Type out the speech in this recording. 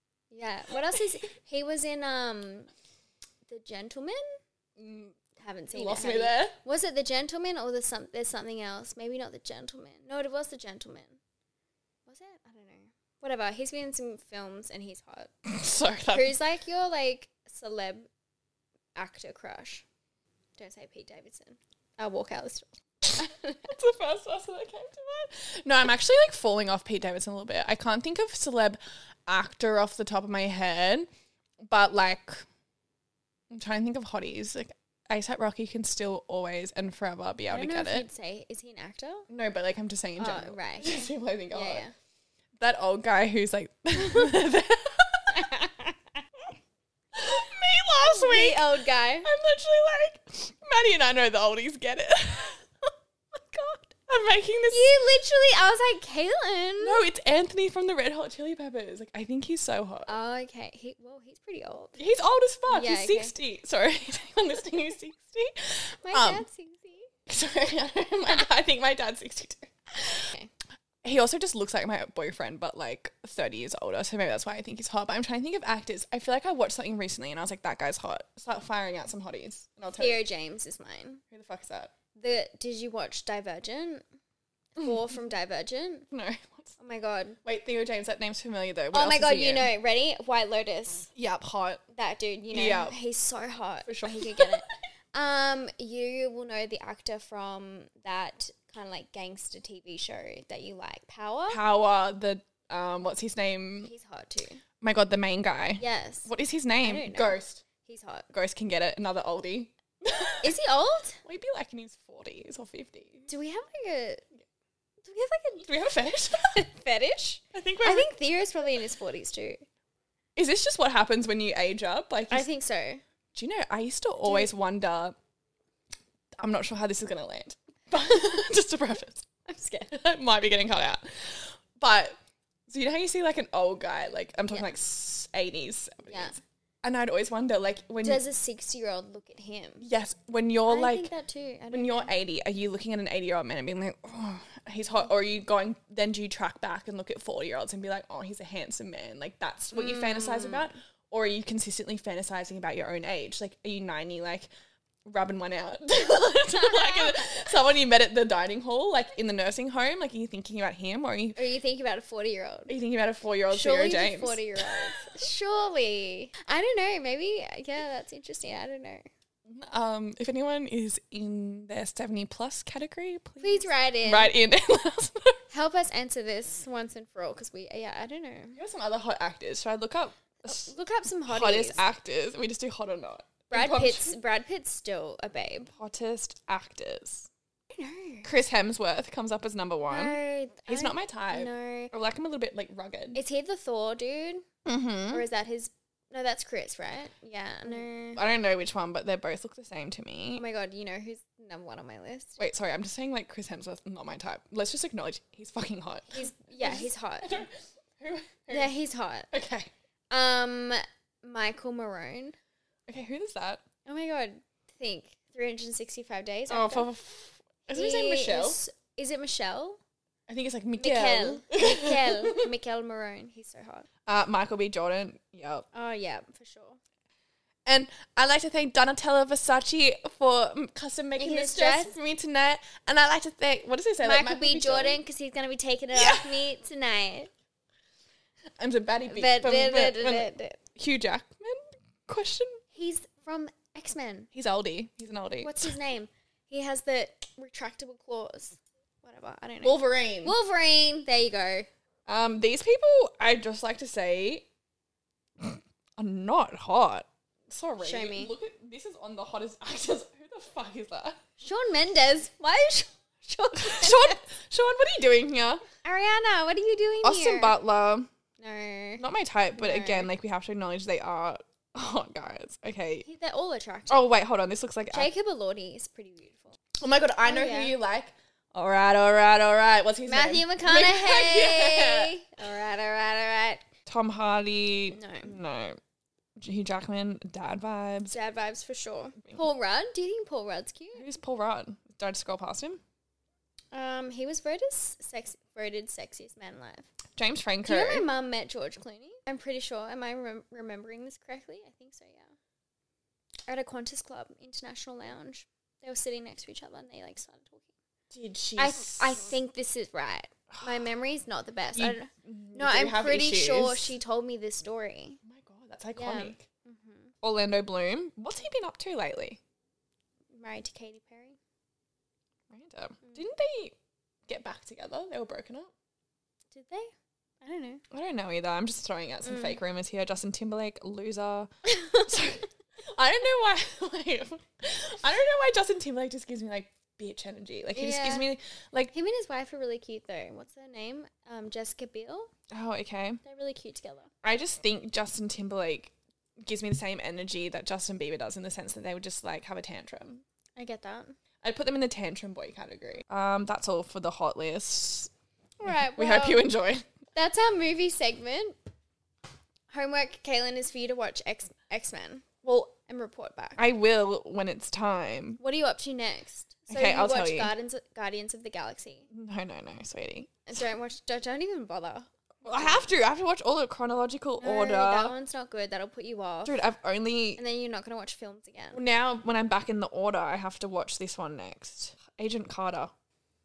Yeah. What else is he was in? Um, The Gentleman. Haven't seen. Mm, You it, lost have me you? there. Was it The Gentleman or the some? There's something else. Maybe not The Gentleman. No, it was The Gentleman. Was it? I don't know. Whatever. He's been in some films and he's hot. Sorry, that- Who's like your like celeb actor crush? Don't say Pete Davidson. I'll walk out the store. That's the first person that came to mind. No, I'm actually like falling off Pete Davidson a little bit. I can't think of celeb actor off the top of my head, but like I'm trying to think of hotties. Like ASAP Rocky can still always and forever be I able to don't know get if it. you'd say is he an actor? No, but like I'm just saying in Oh, general. right. Just people I think are Yeah, hot. yeah. That old guy who's like me last Hey, week. old guy. I'm literally like, Maddie and I know the oldies get it. oh my god. I'm making this. You literally, I was like Caitlin. No, it's Anthony from the Red Hot Chili Peppers. Like, I think he's so hot. Oh, okay. He well, he's pretty old. he's old as fuck. Yeah, he's okay. 60. Sorry, I'm listening who's 60. My Um, dad's sixty. Sorry, my dad, I think my dad's 62. Okay. He also just looks like my boyfriend, but like 30 years older. So maybe that's why I think he's hot. But I'm trying to think of actors. I feel like I watched something recently and I was like, that guy's hot. Start firing out some hotties. And I'll tell Theo you. James is mine. Who the fuck is that? The did you watch Divergent? Four from Divergent. No. What's, Oh my god. wait, Theo James, that name's familiar though. What oh else my is god. he You in? know, ready? White Lotus. Yep, hot. that dude, you know, Yeah. he's so hot. For sure. He could get it. um, you will know the actor from that kind of like gangster TV show that you like, Power. Power, the, um, what's his name? He's hot too. My god, the main guy. Yes. What is his I name? don't know. Ghost. He's hot. Ghost can get it. Another oldie. Is he old? We'd be like in his forties or fifties. Do we have like a do we Do we have a fetish? have like a fetish? I think we're. I think Theo's probably in his forties too. is this just what happens when you age up? Like, I you- think so. do you know? I used to always wonder. I'm not sure how this is going to land, but just to preface, I'm scared. it might be getting cut out. But so you know how you see like an old guy, like I'm talking like s- 80s, 70s, Yeah. and I'd always wonder, like when you, Does a six year old look at him? yes, when you're I like think that too. I when don't you're 80 are you looking at an 80 year old man and being like oh he's hot or are you going then do you track back and look at 40 year olds and be like oh he's a handsome man like that's what you fantasize about or are you consistently fantasizing about your own age like are you 90 like rubbing one out like someone you met at the dining hall like in the nursing home like are you thinking about him or are you, or you think about a forty year old. are you thinking about a four year old Sarah Surely James forty year olds. Surely. I don't know. Maybe yeah, that's interesting. I don't know. um if anyone is in their 70 plus category please, Please write in. write in and let us know Help us answer this once and for all because we yeah, I don't know. Here are some other hot actors. Should I look up s- Look up some hotties. hottest actors? We just do hot or not. Brad Impromptu. Pitt's Brad Pitt's still a babe. hottest actors. Chris Hemsworth comes up as number one. No, He's I not don't my type. know. I like him a little bit like rugged. Is he the Thor dude? Mm-hmm. Or is that his No, that's Chris, right? Yeah, no. I don't know which one, but they both look the same to me. Oh my god, you know who's number one on my list? Wait, sorry, I'm just saying like Chris Hemsworth, not my type. Let's just acknowledge he's fucking hot. He's yeah, he's hot. Who- who- Yeah, he's hot. okay. Um Michael Marone. Okay, who is that? Oh my god, think. 365 days. Oh, after. for, isn't his name He Michelle? Is, is it Michelle? I think it's like Mikel. Michelle. Mikel. Mikel Marone. He's so hot. Uh, Michael B. Jordan. Yep. Oh yeah, for sure. And I'd like to thank Donatella Versace for mm, custom making His this dress dress. for me tonight. And I'd like to thank, what does it say? Like, Michael, B. Jordan, because he's gonna be taking it off me tonight. I'm a baddie beat. But- Bum, but- bum, but- bum. but- but- Hugh Jackman? Question? He's from X Men. He's oldie. He's an oldie. What's his name? He has the retractable claws. Whatever. I don't know. Wolverine. Wolverine. There you go. Um, these people, I'd just like to say, are not hot. Sorry. Show me. Look at this is on the hottest actors. Who the fuck is that? Sean Mendes. Why is Sean? Sean, Sean, what are you doing here? Ariana, what are you doing Austin here? Butler, No. not my type, but No. again, like we have to acknowledge they are hot guys. Okay. He- They're all attractive. Oh wait, hold on. This looks like Jacob Elordi is pretty beautiful. Oh my god, I Oh, know yeah. who you like. All right, all right, all right. What's his Matthew name? Yeah. McConaughey. All right, all right, all right. Tom Hardy. No. No. Hugh Jackman, dad vibes. Dad vibes for sure. Paul Rudd. Do you think Paul Rudd's cute? Who's Paul Rudd? Did I just scroll past him? Um, he was voted sex voted sexiest man alive. James Do Franco. you know my mum met George Clooney? I'm pretty sure. Am I rem- remembering this correctly? I think so. Yeah. At a Qantas Club International Lounge, they were sitting next to each other and they like started talking. Did she? I I think this is right. My memory's not the best. I You- don't, no, do I'm have pretty sure issues. she told me this story. Oh my god, that's iconic. Mm-hmm. Orlando Bloom. What's he been up to lately? Married to Katy Perry. Random. Mm. Didn't they get back together? They were broken up. Did they? I don't know. I don't know either. I'm just throwing out some Mm. fake rumors here. Justin Timberlake, loser. I don't know why. Like, I don't know why Justin Timberlake just gives me like bitch energy. Like he just gives Yeah. me like, Him and his wife are really cute though. What's her name? Um, Jessica Biel. oh okay. They're really cute together. I just think Justin Timberlake gives me the same energy that Justin Bieber does in the sense that they would just like have a tantrum. I get that. I'd put them in the tantrum boy category. Um, that's all for the hot list. All right. We hope you enjoy. That's our movie segment. Homework, Kaylin, is for you to watch X X Men Well, and report back. I will when it's time. what are you up to next? Okay, you I'll watch tell you. Guardians Guardians of the Galaxy. No, no, no, sweetie. And don't watch. Don't, don't even bother. Well, I have to. I have to watch all the chronological No, order. That one's not good. That'll put you off. Dude, I've only And then you're not gonna watch films again. now when I'm back in the order, I have to watch this one next. Agent Carter.